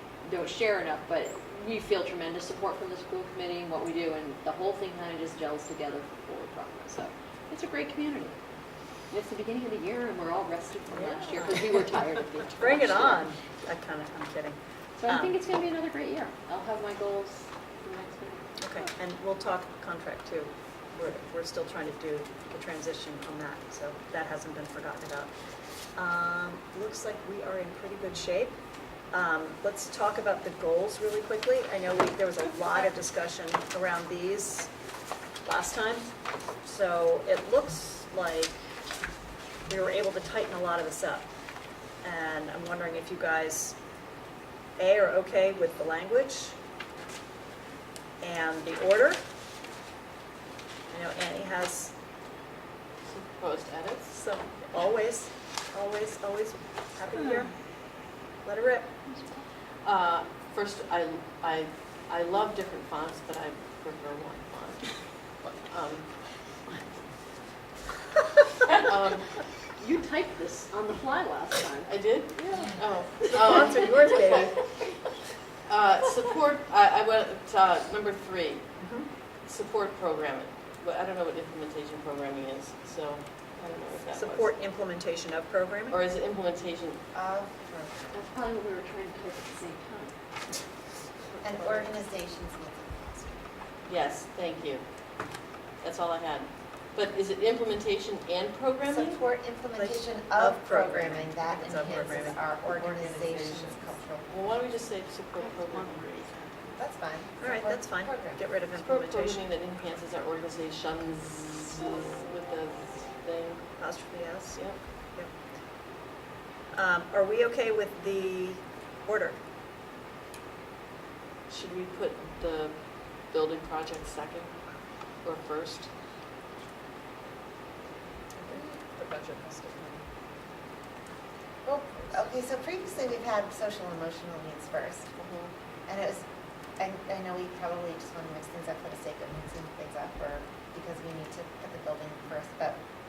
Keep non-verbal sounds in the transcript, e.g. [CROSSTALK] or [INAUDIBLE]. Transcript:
don't share enough, but we feel tremendous support from the school committee and what we do, and the whole thing kind of just gels together for forward progress. So it's a great community. And it's the beginning of the year, and we're all rested from last year because we were tired [LAUGHS] of being. Bring it on. Um, I kind of, I'm kidding. So I think it's going to be another great year. I'll have my goals for next year. Okay, Uh, and we'll talk contract too. We're, we're still trying to do the transition on that, so that hasn't been forgotten about. Um, Looks like we are in pretty good shape. Um, Let's talk about the goals really quickly. I know we- there was a lot of discussion around these last time, so it looks like we were able to tighten a lot of this up. And I'm wondering if you guys, A, are okay with the language? and the order. I know Annie has Proposed edits? some, always, always, always happy here. Let her rip. Uh, First, I, I, I love different fonts, but I prefer one font. Um, um, You typed this on the fly last time. I did? Yeah. Oh. Lots um, of yours, baby. [LAUGHS] uh, Support, I, I went, uh, number three, support programming. Well, I don't know what implementation programming is, so I don't know what that was. Support implementation of programming. Or is it implementation? of That's probably what we were trying to type at the same time. an organization's meeting. Yes, thank you. That's all I had. But is it implementation and programming? Support implementation of Of programming. programming that It's of enhances programming. our organization's cultural. Well, why don't we just say support programming? That's fine. All right, Support that's fine. programming. Get rid of Support implementation. programming that enhances our organizations with the thing, Apostrophe S. yep. Um, Are we okay with the order? Should we put the building project second or first? The budget must have Well, Oh, okay, so previously we've had social emotional needs first, Mm-hmm. and it was, I, I know we probably just want to mix things up for the sake of mixing things up, or because we need to put the building first, but